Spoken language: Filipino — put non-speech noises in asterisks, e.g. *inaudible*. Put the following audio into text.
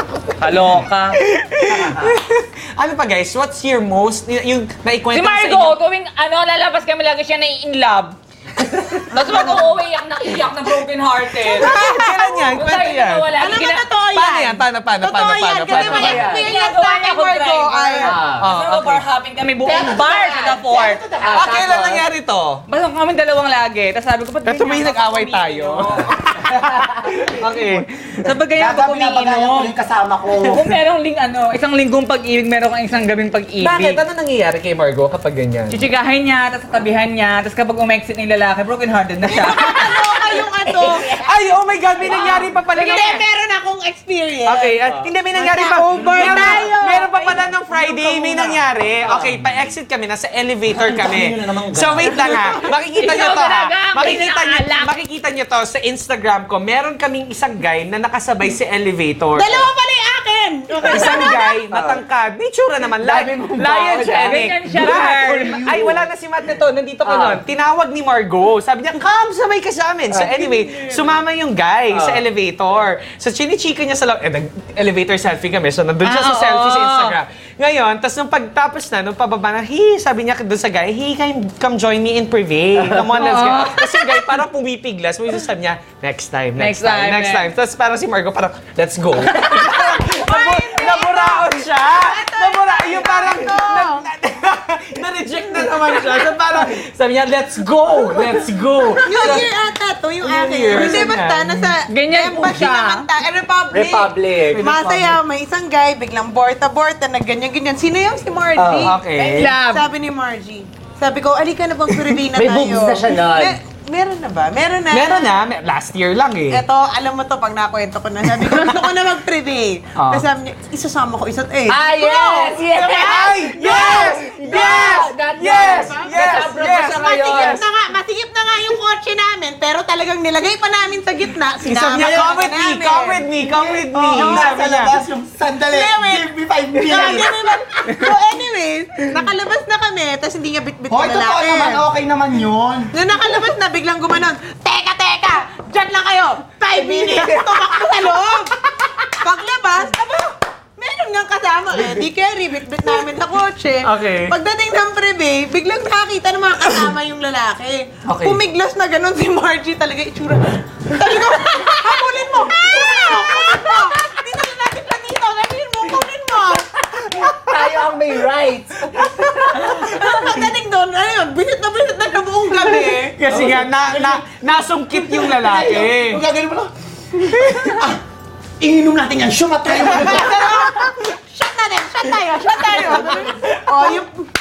Kaloka. *laughs* Ano pa guys, what's your most, y- yung Si naikwento sa inyo? Margo, tuwing ano, lalabas kami lagi siya nai-inlove. Tapos pag uuwi, iyak na iyak na broken hearted. Kailan yan? Kwento yan. Wala. Ano ba totoo yan? Paano yan? Paano, paano, paano, Totoo yan. paano, Kasi paano? may yan? experience Ginagawa niya namin, akong Margo. driver. Ano Ay, Tapos okay. bar hopping kami buong bar sa the fort. Ah, kailan nangyari to? Basta kami dalawang lagi. Tapos sabi ko, ba't Tapos may ganyan? nag-away Tapos tayo. umiinom. Okay. Sa pag ganyan ako Gagabi na pagkaya ko umiinom. yung kasama ko. *laughs* Kung merong ling ano, isang linggong pag-ibig, meron kang isang gabing pag-ibig. Bakit? Ano nangyayari kay Margo kapag ganyan? Chichikahin niya, tapos tatabihan niya, tapos kapag umexit na yung lalaki, broken hearted na siya. Ano yung *laughs* ano? Ay, oh my God, may nangyari pa pala. Hindi, meron akong experience. Okay, ah, hindi may nangyari pa. Over meron, tayo. meron pa pala ng Friday, may nangyari. Okay, pa-exit kami, nasa elevator kami. So wait lang ha, makikita nyo to ha. Ikaw talaga, Makikita nyo, pinaalak. makikita nyo to sa Instagram ko. Meron kaming isang guy na nakasabay sa elevator. Dalawa pala yung akin. Okay. *laughs* Isang guy, matangkad, may tsura naman, lion, lion Ganyan siya, girl. Ay, wala na si Matt na to, nandito ko nun. Tinawag ni Margot, sabi niya, come, sabay ka sa amin. So anyway, sumama yung guy sa elevator. So chinichika niya sa loob, eh, nag-elevator selfie kami, so nandun siya Ah, sa selfie sa oo. Instagram. Ngayon, tas nung pagtapos na, nung pababa na, he, sabi niya dun sa guy, he, come- come join me in Privé. Come on, let's go. Tapos yung guy, parang pumipiglas, may sasabi niya, next time, Next next, time, time, next next- time. Tapos parang si Margot, parang, let's go. Nabu- naburaon siya. Nabura, yung parang, na- na- na-reject na naman siya. So parang, sabi niya, let's go, let's go. New Year ata to, yung New akin. Year, Hindi, yun basta yan. nasa Ganyan po embassy siya. naman tayo. Republic. Republic. Masaya, may isang guy, biglang borta-borta na ganyan-ganyan. Sino yung si Margie? Oh, okay. Love. Sabi ni Margie. Sabi ko, alika na bang survey na May tayo. boobs na siya nun. Me- meron na ba? Meron na. Meron na, may- last year lang eh. Eto, alam mo to, pag nakwento ko na, sabi ko, gusto ko na mag-privé. Ah. Tapos sabi niya, isasama ko isa't eh. Ah, yes! Yes! Ay, yes! Yes! Yes! Yes! Yes! Masikip na nga, masikip na nga yung kotse namin, pero talagang nilagay pa namin sa gitna. Sabi Sinama niya, ka come with me, namin." come with me, come with Oh, me. Yung Sabi nasa niya. labas yung sandali. Lewin. Give me five Kaya minutes. naman. So anyways, nakalabas na kami, tapos hindi niya bitbit Hoy, yung totoo lalaki. naman, okay naman yun. Nung nakalabas na, biglang gumanon, Teka, teka! Diyan lang kayo! Five minutes! Tumakbo sa loob! Paglabas, aba, meron nga kasama. kami. Di carry, bitbit namin sa kotse. Okay. Pagdating ng Prebe, biglang nakakita ng mga kasama yung lalaki. Okay. Pumiglas na ganun si Margie talaga itsura. Talaga, habulin mo! Kunin mo! Kunin mo! Dito na natin platito! Kunin mo! Kunin mo! Tayo ang may rights! Pagdating doon, ano yun, bisit na bisit na sa buong gabi. Kasi nga, na, na, nasungkit yung lalaki. Ang gagawin mo lang. Ah, Ininom natin yan. Syumat tayo. Shot na rin! Shot tayo! Shot *laughs* tayo! oh, yung